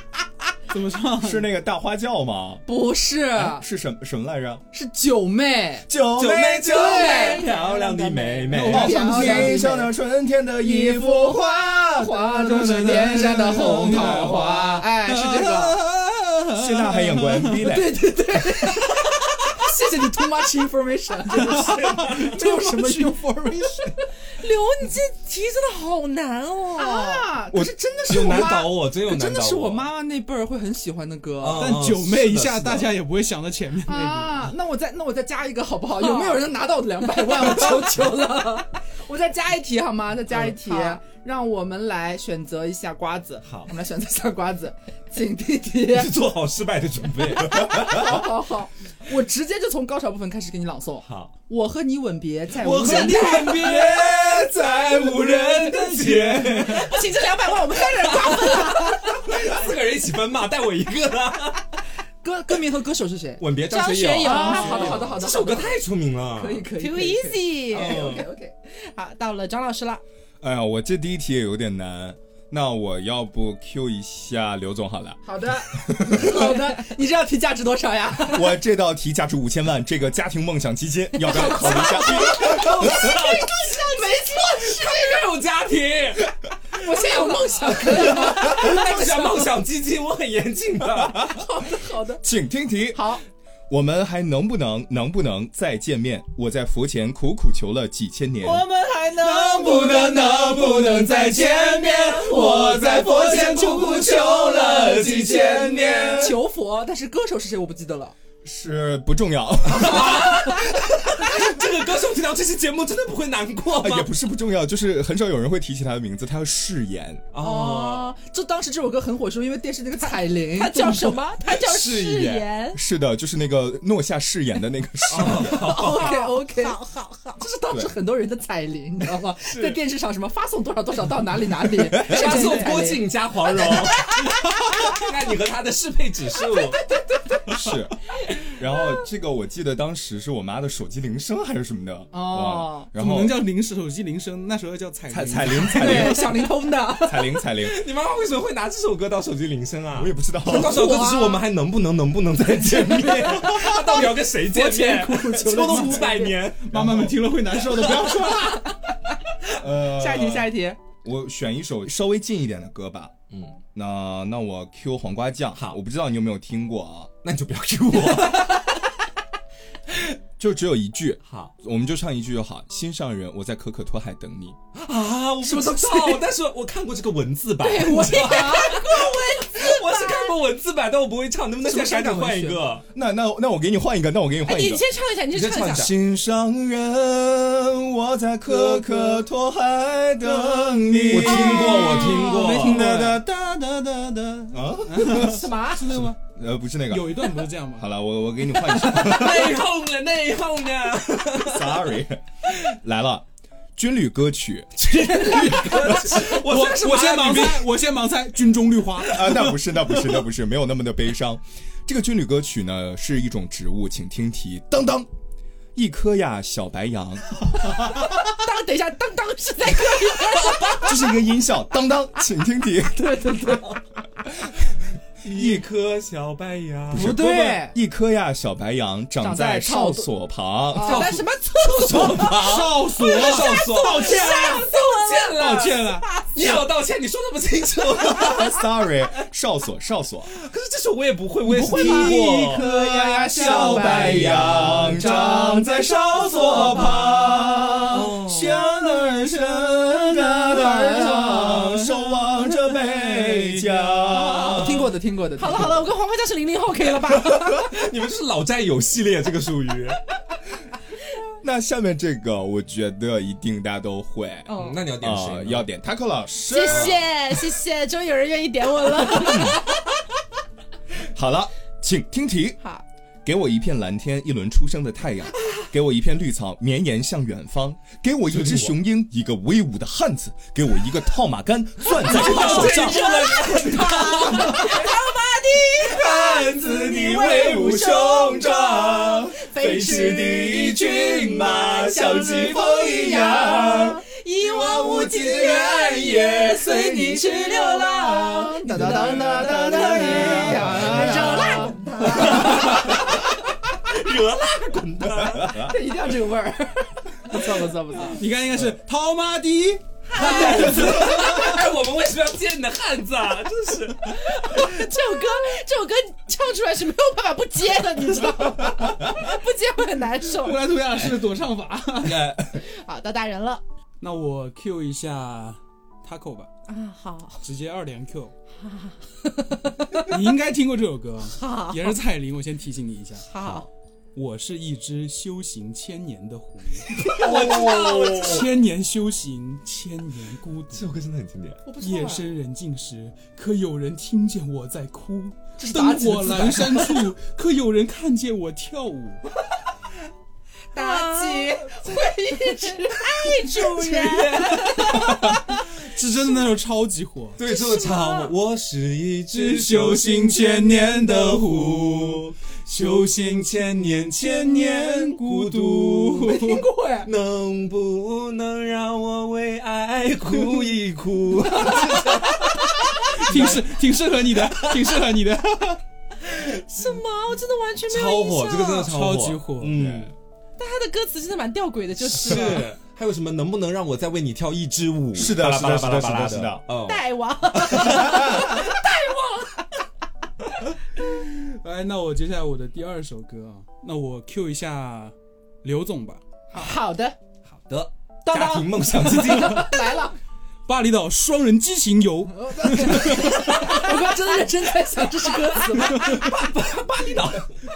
怎么唱？啊是那个大花轿吗？哎不是，是什么什么来着？是九妹。九九妹九妹妹，漂亮的妹妹。哦地上的春天的一 幅画，画中是天山的红桃花， 哎，是这个。个谢娜还演过 MV 嘞。对对对，谢谢你 too much information，真的是，这有什么用 information？刘，你这题真的好难哦。啊？我可是真的是有我难妈倒，我，真有难倒啊嗯真的是我妈妈那辈儿会很喜啊欢的歌。但九妹一下，是的大家也不会想到前面那啊，那我再那我再加一个好不好？有没有人拿到我的两百 万？我求求了！我再加一题好吗？再加一题嗯好，让我们来选择一下瓜子。好我们来选择一下瓜子， 请 听题。是做好失败的准备。好好好，我直接就从高潮部分开始给你朗诵。好，我和你吻别，在我无和人你吻别在无人的街，不行，这两百 万我们三人瓜分。四个人一起分嘛，带我一个啊啦。歌歌名和歌手是谁？ 吻别张学学友啊，张学好的好的好的，这首歌太出名了。可以可以 Too 可以哦 easy。 OK OK，好，到了张老师了。哎呀，我这第一题也有点难，那我要不 Q 一下刘总好了。好的好的，你这道题价值多少呀？我这道题价值五千万，这个家庭梦想基金要不要考虑一下？ 没错，这种家庭，我现在有梦想，可以吗？梦想梦想基金，我很严谨的。 好的请听题。好，我们还能不能能不能再见面？我在佛前苦苦求了几千年。我们还能不能能不能再见面？我在佛前苦苦求了几千年。求佛，但是歌手是谁我不记得了。是不重要，这个歌手听到这期节目真的不会难过 啊，也吗？不是不重要，就是很少有人会提起他的名字，他叫誓言。哦，哦，就当时这首歌很火，是因为电视那个彩铃，他叫什么？他叫誓誓言。是的，就是那个诺夏誓言的那个誓哦言。 ？OK OK，好好好，这是当时很多人的彩铃，你知道吗？在电视上什么发送多少多少到哪里哪里，发送郭郭靖。靖加黄 蓉，看看你和他的适配指 数。 是，然后这个我记得当时是我妈的手机铃声还是什么的哦哇怎然么后能叫铃手机铃声？那时候叫彩彩铃彩铃彩对，铃小灵通的， 彩铃彩铃，你妈妈为什么会拿这首歌当手机铃声啊我？也不 知道。到时候只是我们还能不能能不能再见 面？他到底要跟谁见面？求了五百年，妈妈们听了会难受的，不要说了。呃，下一题，下一题，我选一首稍微近一点的歌吧。嗯，那那我 Q 黄瓜酱。好我不知道你有没有听过啊， 那你就不要 Q 我。就只有一句， 好我们就唱一句就好。心上人，我在可可托海等你。啊，我不知道，但 是我看过这个文字版，对我也 我是看过文字版，但我不会唱，能不能再赶紧换一个？那那那我给你换一个，那我给你哎，换你一个。先唱一下，你先唱一下。心上人，我在可可托海等你。我听过我听过没听过哒呀哒哒哒哒哒，啊？ 什么？是那个吗？呃，不是那个。有一段不是这样好吗？了，我我给你换一 首 内啊讧了，内讧了。 ，Sorry，来了，军旅歌曲我我算是我先麻辣盲女兵猜，我先盲猜，军中绿花。 啊，那不是，那不是，那不是，没有那么的悲伤。这个军旅歌曲呢是一种植物，请听题：当当，一颗呀小白杨，当等一下，当当是在歌里，这是一个音效。当当，请听题：对对对，一颗小白 杨，不对，一颗呀小白杨长长在在哨哨所旁。长在什么 厕所？少索，少索，道歉，道歉了，抱 歉了，你有道歉，你说那么清楚。 Sorry，哨所，哨所。可是这首我也不会，我也是一听过。颗呀小白杨长在哨所旁，旋儿旋儿唱，守望着北疆。听过的，听过的。好了好了，我跟黄瓜酱是零零后，可以 了吧？你们就是老战友系列，这个属于。那下面这个，我觉得一定大家都会哦啊、嗯 那你要点谁呢？要点 Taco 老师。谢。谢谢谢，终于有人愿意点我 了。好了，请听题。好，给我一片蓝天，一轮初升的太阳；给我一片绿草，绵延向远方；给我一只雄鹰，一个威武的汉子；给我一个套马杆，攥在他手 上。汉子你威武雄壮，飞驰的骏马像疾风一样，一望无际的原野随你去流浪。哒哒哒哒哒哒呀！热辣滚烫。 这一定要这个味儿， 不错不错不错。你看应该是套马的。哎，我们为什么要见你的汉子啊？真这是。首歌，这首歌唱出来是没有办法不接的，你知道吗？不接会很难受布。莱图亚是躲唱法。 好，到大人了那我 Q 一下 Taco 吧，啊，好直接二连 Q。你应该听过这首歌，好也是彩铃。我先提醒你一下，好，我是一只修行千年的狐狸， 我知道，我知道。千年修行，千年孤独。这首歌真的很经典。我不错夜深人静时，可有人听见我在哭？妲灯己的火自白阑珊处，可有人看见我跳舞？妲己会一直爱主人。是真的那时候超级火。对，这个超。我是一只修行千年的狐，修行千年，千年孤独。 过哎，能不能让我为爱哭一 哭？挺适挺适合你的，挺适合你的， 什么？我真的完全没有 超印火，象这个真的超火，级火。嗯，但他的歌词真的蛮吊诡的，就是了是。还有什么能不能让我再为你跳一支舞？是的巴拉是的巴拉是的巴拉是的巴拉是哦，大王，哎，那我接下来我的第二首歌啊，那我 Q 一下刘总吧。好的，好的，当家当庭梦想基金。来了，巴厘岛双人激情游，我刚真的认真在想这是歌词吗？ 巴厘岛，